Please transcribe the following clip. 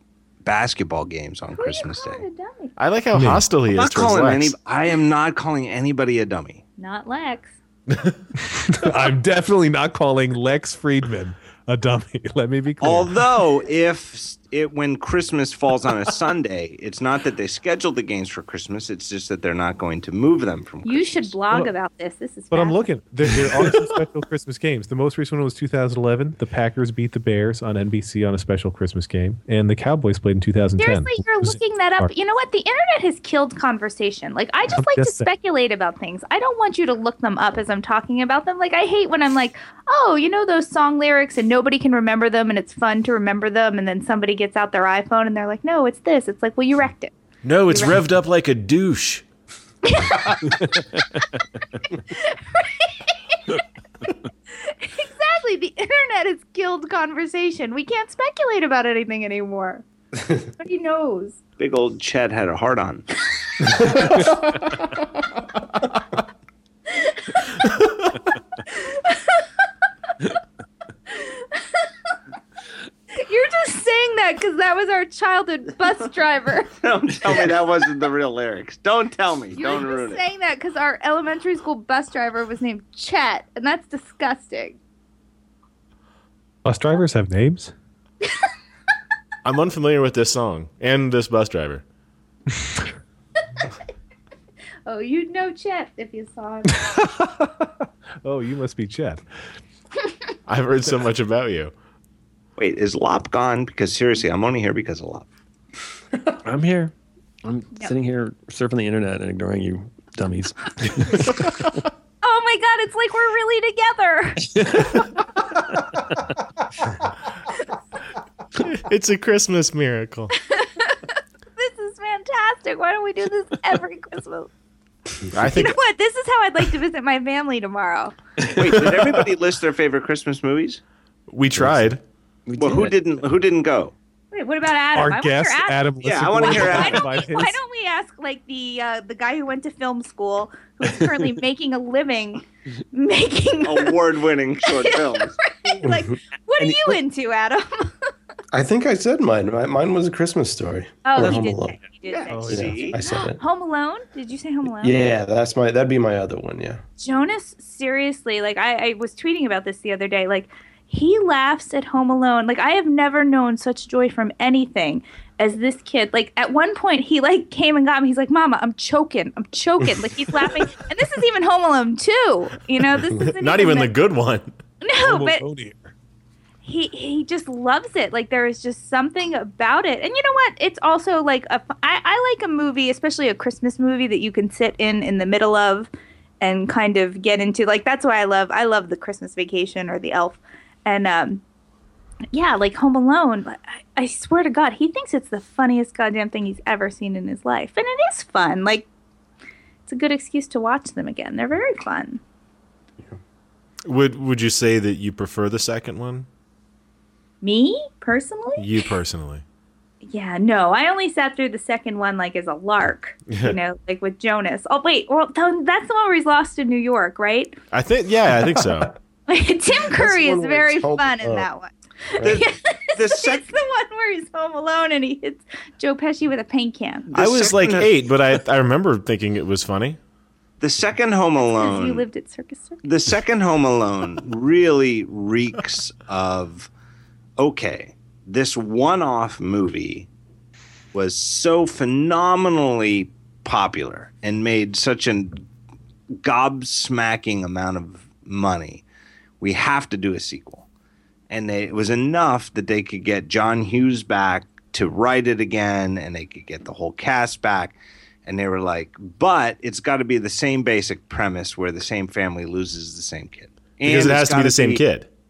basketball games on Christmas What are Day. you calling a dummy? I like how hostile he I'm is. not towards calling Lex. any. I am not calling anybody a dummy. Not Lex. I'm definitely not calling Lex Friedman a dummy. Let me be clear. Although, if it when Christmas falls on a Sunday, it's not that they scheduled the games for Christmas. It's just that they're not going to move them from. You Christmas. should blog about this. This is. but I'm fascinating. looking. There, there are some special Christmas games. The most recent one was 2011. The Packers beat the Bears on NBC on a special Christmas game, and the Cowboys played in 2010. Seriously, you're It was- looking that up. Mark. You know what? The internet has killed conversation. Like, I just I'm like to just saying. speculate about things. I don't want you to look them up as I'm talking about them. Like, I hate when I'm like, oh, you know those song lyrics and nobody can remember them and it's fun to remember them. And then somebody gets out their iPhone and they're like, no, it's this. It's like, well, you wrecked it. No, it's revved up like a douche. Exactly. The internet has killed conversation. We can't speculate about anything anymore. Nobody knows. Big old Chet had a hard on. You're just saying that because that was our childhood bus driver. Don't tell me that wasn't the real lyrics. Don't tell me. You Don't were ruin just it. saying that because our elementary school bus driver was named Chet, and that's disgusting. Bus drivers have names. I'm unfamiliar with this song and this bus driver. Oh, you'd know Chet if you saw him. Oh, you must be Chad. I've heard so much about you. Wait, is Lop gone? Because seriously, I'm only here because of Lop. I'm here. I'm Yep. sitting here surfing the internet and ignoring you, dummies. oh my God, it's like we're really together. It's a Christmas miracle. This is fantastic. Why don't we do this every Christmas? I You think know what? This is how I'd like to visit my family tomorrow. Wait, did everybody list their favorite Christmas movies? we tried. We Well, did who it. didn't? Who didn't go? Wait, what about Adam? I Our wanna hear guest, Adam. Yeah, Lissick, I wanna will hear talk Why Adam. about don't, we, his- why don't we ask like the uh, the guy who went to film school who's currently making a living making Award-winning short films. like what are Oh. And- you into, Adam? I think I said mine. Mi- Mine was a Christmas story. Oh, Or you Home did Alone. say. You did Yeah. say. Oh, Yeah, I said it. Home Alone? Did you say Home Alone? Yeah, that's my. That'd be my other one. Yeah. Jonas, seriously, like I, I was tweeting about this the other day. Like he laughs at Home Alone. Like I have never known such joy from anything as this kid. Like at one point he like came and got me. He's like, Mama, I'm choking. I'm choking. Like he's laughing. And this is even Home Alone too. You know, this is Not even the good one. No, but Tony. he he just loves it. Like there is just something about it. And you know what? It's also like a f- I, I like a movie, especially a Christmas movie that you can sit in in the middle of and kind of get into. Like that's why I love I love the Christmas Vacation or the Elf, and um, yeah, like Home Alone. But I, I swear to God, he thinks it's the funniest goddamn thing he's ever seen in his life, and it is fun. Like it's a good excuse to watch them again. They're very fun. Would Would you say that you prefer the second one? Me personally. You personally? Yeah, no, I only sat through the second one like as a lark, you know, like with Jonas. Oh wait, well th- that's the one where he's lost in New York, right? I think. Yeah, I think so. Tim Curry one is where very it's home fun in alone, that one. The- the it's sec- the one where he's home alone and he hits Joe Pesci with a paint can. I was second like of- eight, but I I remember thinking it was funny. The second Home 'Cause You Alone. lived at Circus Circus. the second Home Alone really reeks of okay, this one off movie was so phenomenally popular and made such a gobsmacking amount of money. We have to do a sequel. And they, it was enough that they could get John Hughes back to write it again and they could get the whole cast back and they were like, but it's got to be the same basic premise where the same family loses the same kid. And Because it it's has to be gotta the same kid.